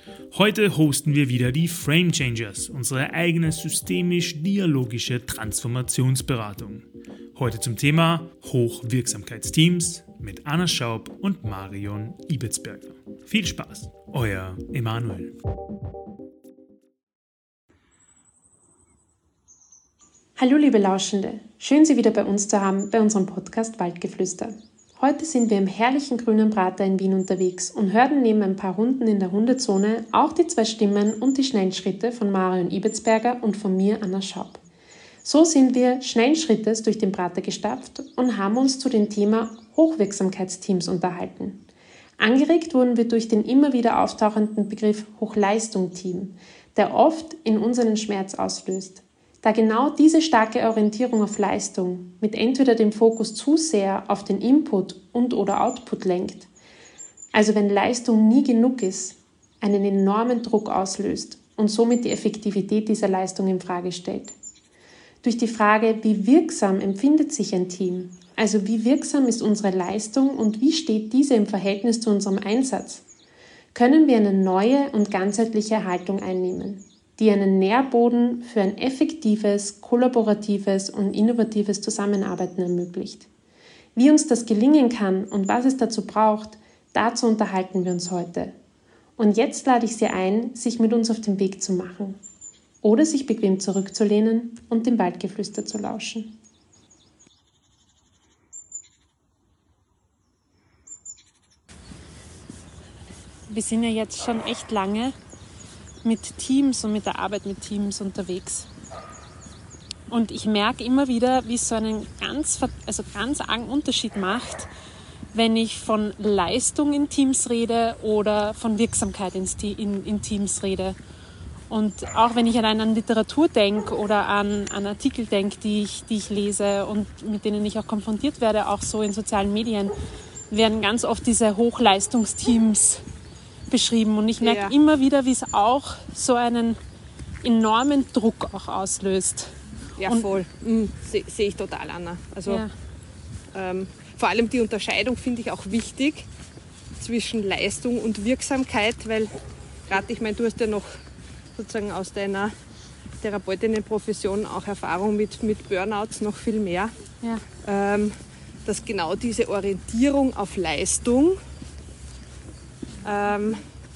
Heute hosten wir wieder die Frame Changers, unsere eigene systemisch-dialogische Transformationsberatung. Heute zum Thema Hochwirksamkeitsteams mit Anna Schaub und Marion Ibetsberger. Viel Spaß, euer Emanuel. Hallo liebe Lauschende, schön Sie wieder bei uns zu haben bei unserem Podcast Waldgeflüster. Heute sind wir im herrlichen grünen Prater in Wien unterwegs und hören neben ein paar Hunden in der Hundezone auch die zwei Stimmen und die schnellen Schritte von Marion Ibetsberger und von mir, Anna Schaub. So sind wir schnellen Schrittes durch den Prater gestapft und haben uns zu dem Thema Hochwirksamkeitsteams unterhalten. Angeregt wurden wir durch den immer wieder auftauchenden Begriff Hochleistungsteam, der oft in unseren Schmerz auslöst da genau diese starke Orientierung auf Leistung mit entweder dem Fokus zu sehr auf den Input und oder Output lenkt, also wenn Leistung nie genug ist, einen enormen Druck auslöst und somit die Effektivität dieser Leistung in Frage stellt. Durch die Frage, wie wirksam empfindet sich ein Team, also wie wirksam ist unsere Leistung und wie steht diese im Verhältnis zu unserem Einsatz, können wir eine neue und ganzheitliche Haltung einnehmen die einen Nährboden für ein effektives, kollaboratives und innovatives Zusammenarbeiten ermöglicht. Wie uns das gelingen kann und was es dazu braucht, dazu unterhalten wir uns heute. Und jetzt lade ich Sie ein, sich mit uns auf den Weg zu machen oder sich bequem zurückzulehnen und dem Waldgeflüster zu lauschen. Wir sind ja jetzt schon echt lange mit Teams und mit der Arbeit mit Teams unterwegs. Und ich merke immer wieder, wie es so einen ganz, also ganz argen Unterschied macht, wenn ich von Leistung in Teams rede oder von Wirksamkeit in, in Teams rede. Und auch wenn ich allein an Literatur denke oder an, an Artikel denke, die ich, die ich lese und mit denen ich auch konfrontiert werde, auch so in sozialen Medien, werden ganz oft diese Hochleistungsteams beschrieben. Und ich merke ja. immer wieder, wie es auch so einen enormen Druck auch auslöst. Ja, und voll. Mhm, Sehe seh ich total, Anna. Also ja. ähm, vor allem die Unterscheidung finde ich auch wichtig zwischen Leistung und Wirksamkeit, weil gerade, ich meine, du hast ja noch sozusagen aus deiner Therapeutinnenprofession auch Erfahrung mit, mit Burnouts noch viel mehr. Ja. Ähm, dass genau diese Orientierung auf Leistung ähm,